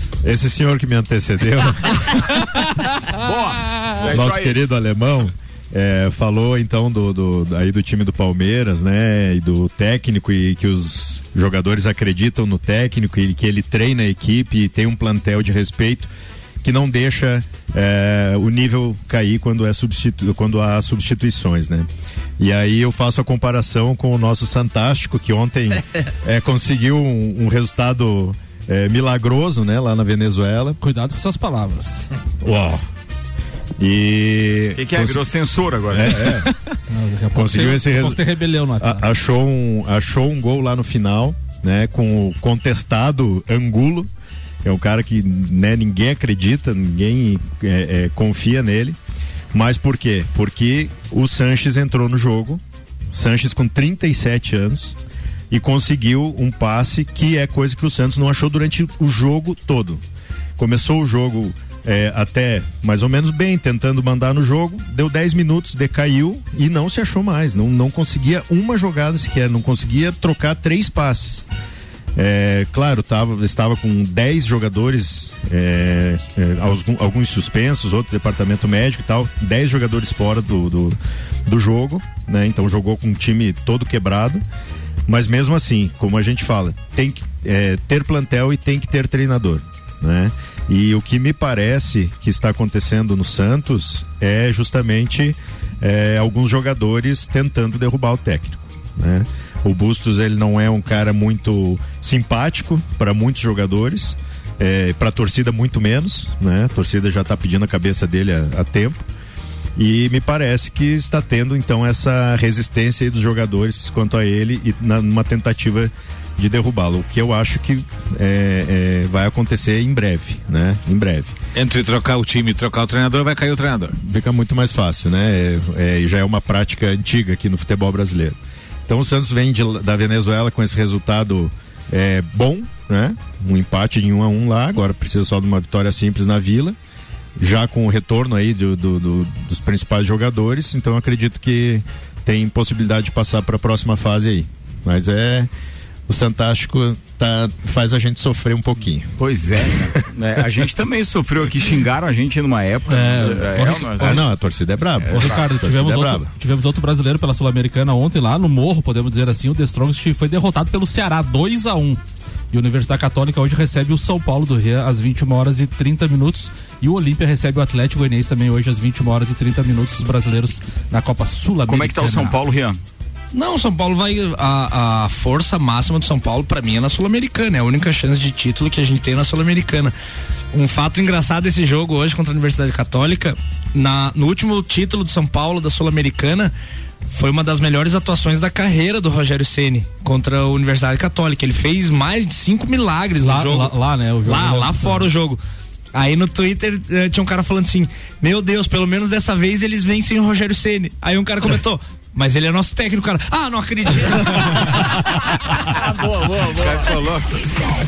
Esse senhor que me antecedeu, Boa. É nosso querido alemão, é, falou então do, do- aí do time do Palmeiras, né? E do técnico e que os jogadores acreditam no técnico e que ele treina a equipe e tem um plantel de respeito que não deixa é, o nível cair quando é substitu quando há substituições, né? E aí eu faço a comparação com o nosso Santástico que ontem é, conseguiu um, um resultado é, milagroso, né? Lá na Venezuela. Cuidado com suas palavras. Uau. E O que, que é? Virou censor agora. é, é. Não, Conseguiu tem- esse daqui a resu- pouco tem rebelião no WhatsApp. Achou um achou um gol lá no final, né? Com o contestado Angulo, é um cara que né, ninguém acredita, ninguém é, é, confia nele. Mas por quê? Porque o Sanches entrou no jogo, Sanches com 37 anos e conseguiu um passe que é coisa que o Santos não achou durante o jogo todo. Começou o jogo é, até mais ou menos bem, tentando mandar no jogo, deu 10 minutos, decaiu e não se achou mais. Não, não conseguia uma jogada sequer, não conseguia trocar três passes. É, claro, tava, estava com 10 jogadores, é, é, alguns, alguns suspensos, outro departamento médico e tal, 10 jogadores fora do, do, do jogo, né? Então jogou com um time todo quebrado. Mas mesmo assim, como a gente fala, tem que é, ter plantel e tem que ter treinador. Né? E o que me parece que está acontecendo no Santos é justamente é, alguns jogadores tentando derrubar o técnico. Né? O Bustos ele não é um cara muito simpático para muitos jogadores, é, para a torcida muito menos, né? A torcida já está pedindo a cabeça dele há, há tempo. E me parece que está tendo então essa resistência dos jogadores quanto a ele e na, numa tentativa de derrubá-lo. O que eu acho que é, é, vai acontecer em breve, né? Em breve. Entre trocar o time e trocar o treinador, vai cair o treinador. Fica muito mais fácil, né? É, é, já é uma prática antiga aqui no futebol brasileiro. Então o Santos vem de, da Venezuela com esse resultado é, bom, né? Um empate em um a um lá, agora precisa só de uma vitória simples na Vila, já com o retorno aí do, do, do, dos principais jogadores, então acredito que tem possibilidade de passar para a próxima fase aí. Mas é o Santástico tá, faz a gente sofrer um pouquinho. Pois é, né? a gente também sofreu aqui, xingaram a gente numa época. É, é, é, não, a torcida é braba. Ô, Ricardo, tivemos, é outro, braba. tivemos outro brasileiro pela Sul-Americana ontem lá no Morro, podemos dizer assim, o The Strongest foi derrotado pelo Ceará 2 a 1 e a Universidade Católica hoje recebe o São Paulo do Rio às 21 horas e 30 minutos. E o Olímpia recebe o Atlético Goianiense também hoje às 21 horas e 30 minutos. Os brasileiros na Copa Sul-Americana. Como é que tá o São Paulo, Rian? Não, São Paulo vai. A, a força máxima do São Paulo, para mim, é na Sul-Americana. É a única chance de título que a gente tem na Sul-Americana. Um fato engraçado desse jogo hoje contra a Universidade Católica, na, no último título do São Paulo da Sul-Americana, foi uma das melhores atuações da carreira do Rogério Ceni contra a Universidade Católica. Ele fez mais de cinco milagres Lá- no jogo. lá- lá, né, o jogo lá, lá- lá fora o jogo. Aí no Twitter eh, tinha um cara falando assim: Meu Deus, pelo menos dessa vez eles vencem o Rogério Ceni. Aí um cara comentou. Mas ele é nosso técnico, cara. Ah, não acredito. boa, boa, boa.